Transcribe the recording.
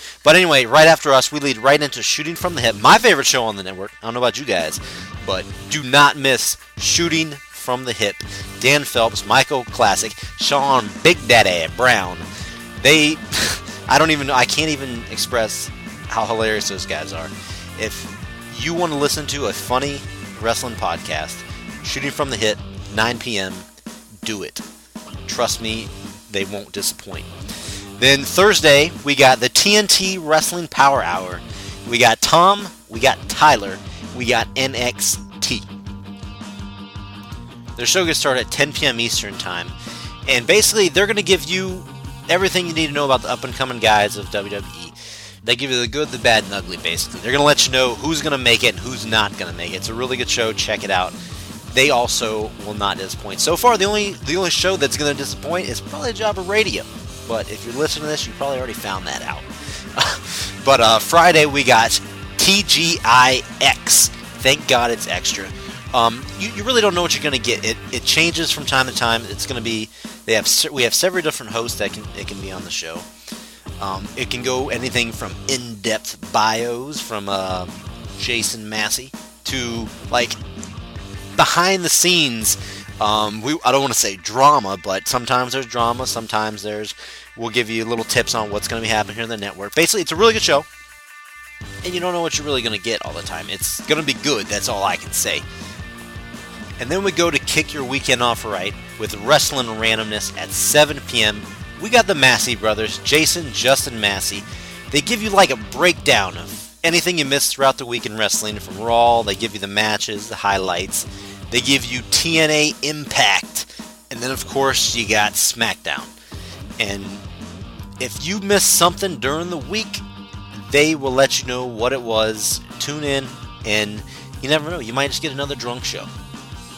But anyway, right after us, we lead right into Shooting from the Hip, my favorite show on the network. I don't know about you guys, but do not miss Shooting from the Hip. Dan Phelps, Michael Classic, Sean Big Daddy Brown. They, I don't even, I can't even express how hilarious those guys are. If you want to listen to a funny wrestling podcast, Shooting from the Hip, 9 p.m., do it. Trust me, they won't disappoint. Then Thursday, we got the TNT Wrestling Power Hour. We got Tom, we got Tyler, we got NXT. Their show gets started at 10 p.m. Eastern Time. And basically, they're going to give you everything you need to know about the up and coming guys of WWE. They give you the good, the bad, and ugly, basically. They're going to let you know who's going to make it and who's not going to make it. It's a really good show. Check it out. They also will not disappoint. So far, the only the only show that's going to disappoint is probably Java Radio. But if you're listening to this, you probably already found that out. but uh, Friday we got TGIX. Thank God it's extra. Um, you, you really don't know what you're going to get. It, it changes from time to time. It's going to be they have se- we have several different hosts that can it can be on the show. Um, it can go anything from in-depth bios from uh, Jason Massey to like behind the scenes. Um, we I don't want to say drama, but sometimes there's drama. Sometimes there's we'll give you little tips on what's going to be happening here in the network. Basically, it's a really good show, and you don't know what you're really going to get all the time. It's going to be good. That's all I can say. And then we go to kick your weekend off right with wrestling randomness at 7 p.m. We got the Massey brothers, Jason, Justin Massey. They give you like a breakdown of anything you missed throughout the week in wrestling from Raw. They give you the matches, the highlights. They give you TNA Impact. And then, of course, you got SmackDown. And if you miss something during the week, they will let you know what it was. Tune in, and you never know. You might just get another drunk show.